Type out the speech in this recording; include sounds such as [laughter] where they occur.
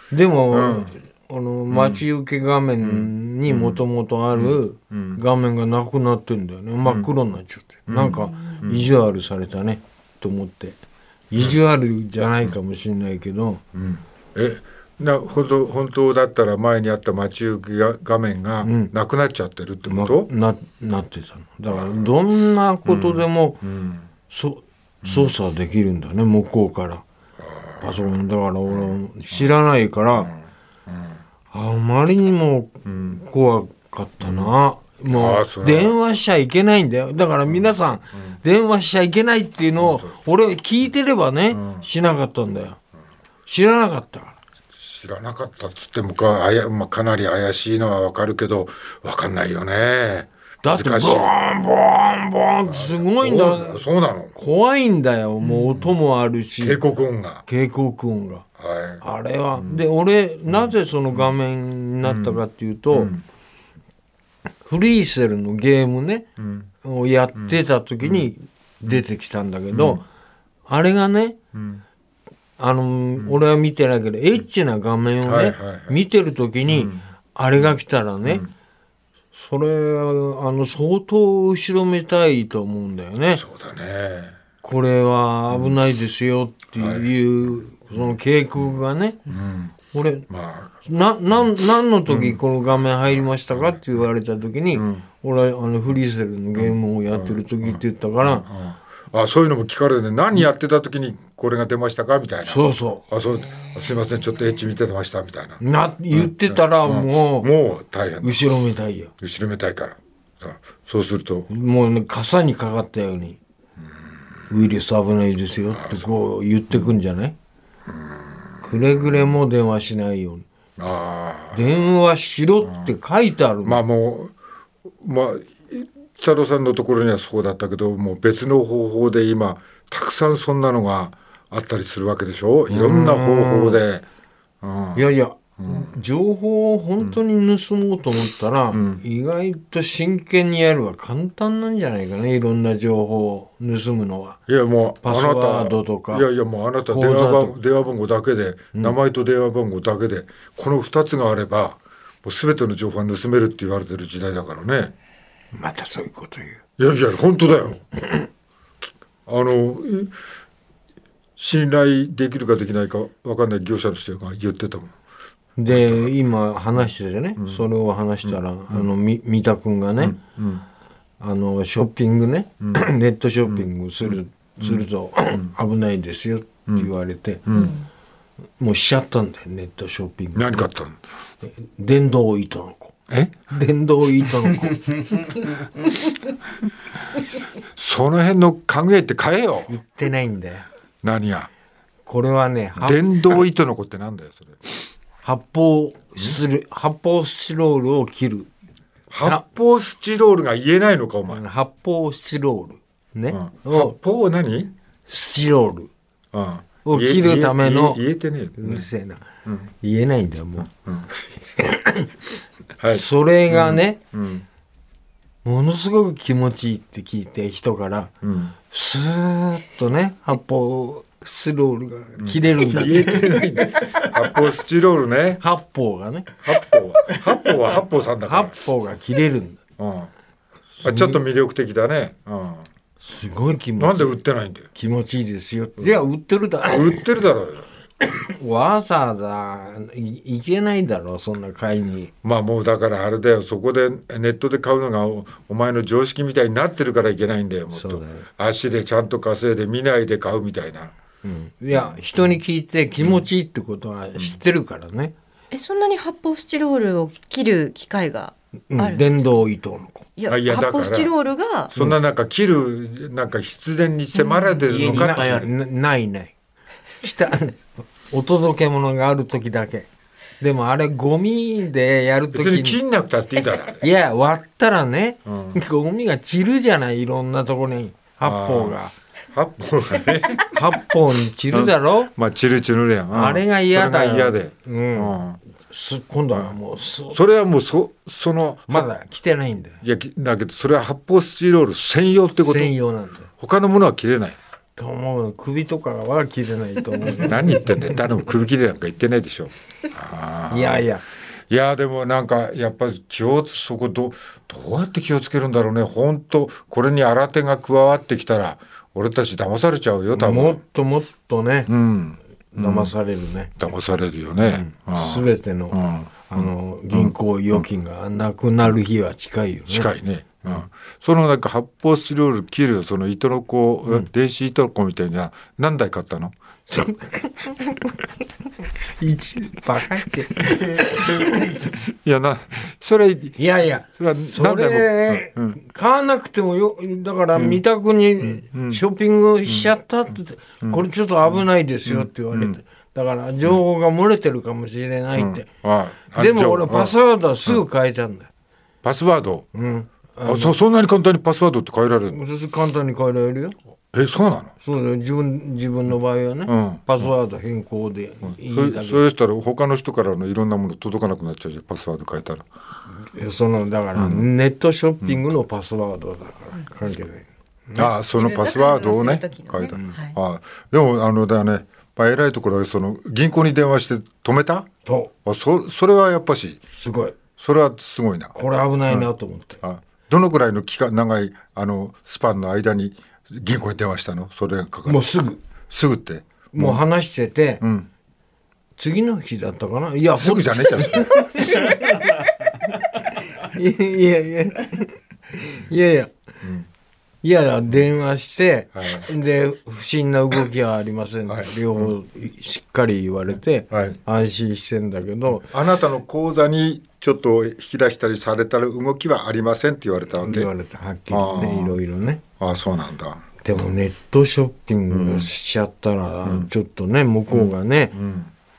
でも、あの待ち受け画面にもともとある画面がなくなってんだよね真っ黒になっちゃって、なんか意地悪されたねと思って意地悪じゃないかもしれないけど、えな本当本当だったら前にあった待ち受けが画面がなくなっちゃってるってこまと、ななってたのだからどんなことでも、そ操作できるんだね向こうからパソコンだから俺知らないから、あまりにも怖かったな、もあーそうれは電話しちゃいけないんだよだから皆さん、電話しちゃいけないっていうのを俺聞いてればね、しなかったんだよ知らなかったから。知らなかったっつってもかあや、まあ、かなり怪しいのはわかるけどわかんないよねだってボ難しいーンボーンボーンってすごいんだそうそうなの怖いんだよもう音もあるし、警告音が警告音がはいあれは、で俺なぜその画面になったかっていうと、フリーセルのゲームね、をやってた時に出てきたんだけど、あれがね、あの俺は見てないけどエッチな画面をね、はいはいはい見てる時に、あれが来たらね、それあの相当後ろめたいと思うんだよね。そうだねこれは危ないですよっていう、その警告がね、俺まあななん何の時この画面入りましたかって言われた時に、俺あのフリーセルのゲームをやってる時って言ったから、あそういうのも聞かれるね何やってた時にこれが出ましたかみたいなそうそあそうすいませんちょっとエッチ見てましたみたいなうな言ってたらもうもう大変後ろめたいよ後ろめたいからさそうするともうね傘にかかったようにウイルス危ないですよってこう言ってくんじゃないくれぐれも電話しないようにああ電話しろって書いてあるもんまあもうまあ太郎さんのところにはそうだったけどもう別の方法で今たくさんそんなのがあったりするわけでしょいろんな方法でうんいやいや、情報を本当に盗もうと思ったら、意外と真剣にやるは簡単なんじゃないかねいろんな情報を盗むのは。いやもうあパなスたワードとかいやいやもうあなた口電座とか話番電話番号だけで、名前と電話番号だけでこの2つがあればもう全ての情報が盗めるって言われてる時代だからねまたそういうこと言う。いやいや本当だよ [coughs] あのい信頼できるかできないか分かんない業者の人が言ってたもんで今話しててね、それを話したら、あのみ三田君がね、あのショッピングね、 [coughs] ネットショッピングする,、すると [coughs] 危ないですよって言われて、もうしちゃったんだよネットショッピング何買ったの電動糸の子え電動糸 [laughs] の子その辺の考えって買えよ言ってないんだよ何やこれはねは電動糸の子ってなんだよそれ発泡する発泡スチロールを切る発泡スチロールが言えないのかお前、あの発泡スチロールね、うんを発泡は何スチロールああを切るための言え言え言えてねえうるせえな、言えないんだよもう、はい [laughs] それがね、んものすごく気持ちいいって聞いて人から、スーッとね発泡スチロールが切れるんだって、言えてないんだよ発泡スチロールね発泡がね発泡は発泡は発泡さんだから発泡が切れるんだうんあちょっと魅力的だね、うすごい気ん、な持んちでいい売ってないんだよ気持ちいいですよいや売ってるだ売ってるだろうよわざわざいいけないだろそんな買いにまあもうだからあれだよそこでネットで買うのがおお前の常識みたいになってるからいけないんだよもっそとうだよ足でちゃんと稼いで見ないで買うみたいないや人に聞いて気持ちいいってことは知ってるからね、えそんなに発泡スチロールを切る機械がうんある、電動伊藤の子いやあいやだから発泡スチロールがそんななんか切るなんか必然に迫られてるのかっていう [laughs] なないないしたお届け物がある時だけでもあれゴミでやるとき別にに切んなくたっていいだろあれいや割ったらね、うんゴミが散るじゃないいろんなところに八方が八方がね八方に散るだろ、 [laughs] まあチルチルやんあれが嫌だよそれが嫌で、うんうんす今度はもうすそれはもうそそのまだ来てないんだよいやきだけどそれは発泡スチロール専用ってこと専用なんだよ他のものは切れないと思う首とかは切れないと思う何言ってんだよ誰も首切れなんか言ってないでしょ [laughs] あーいやいやいやでもなんかやっぱり気をつそこどどうやって気をつけるんだろうね本当これに新手が加わってきたら俺たち騙されちゃうよ多もっ分ともっとねうん騙されるね、騙されるよね、うんすべての、うんあの銀行預金がなくなる日は近いよね。近いね、うん、そのなんか発泡スチロール切るその糸のこう、電子糸のこみたいな何台買ったの [laughs] 一バカって。いやなそれいやいや。それはそ何れ台も、うんうん買わなくてもよだから三択にショッピングしちゃったって、これちょっと危ないですよって言われて、だから情報が漏れてるかもしれないって、ああでじゃもあ俺パスあワードはすぐ変えたんだよ、パスワード、うん、あそそんなに簡単にパスワードって変えられるのそうすると簡単に変えられるよえそうなのそうだよ自分自分の場合はね、うんパスワード変更でいいそんだれけそど、れしたら他の人からのいろんなもの届かなくなっちゃうじゃんパスワード変えたらそのだからネットショッピングのパスワードだから関係ない、ああそのパスワードをねそ書れだからいた、忘れる時のねはいああでもあのだよね、まあ、偉いところはその銀行に電話して止めたとあそそれはやっぱしすごいそれはすごいなこれ危ないなと思って、あどのくらいの期間長いあのスパンの間に銀行に電話したのそれがかかるもうすぐすぐってもう話してて、ん次の日だったかないやすぐじゃねえじゃんそれいや [laughs] いやいやいやいや、いやいや電話して、で不審な動きはありません、はい両方しっかり言われて、はい安心してんだけど、あなたの口座にちょっと引き出したりされたら動きはありませんって言われたわけ言われてはっきりねあーいろいろねああそうなんだでもネットショッピングしちゃったら、ちょっとね向こうがね、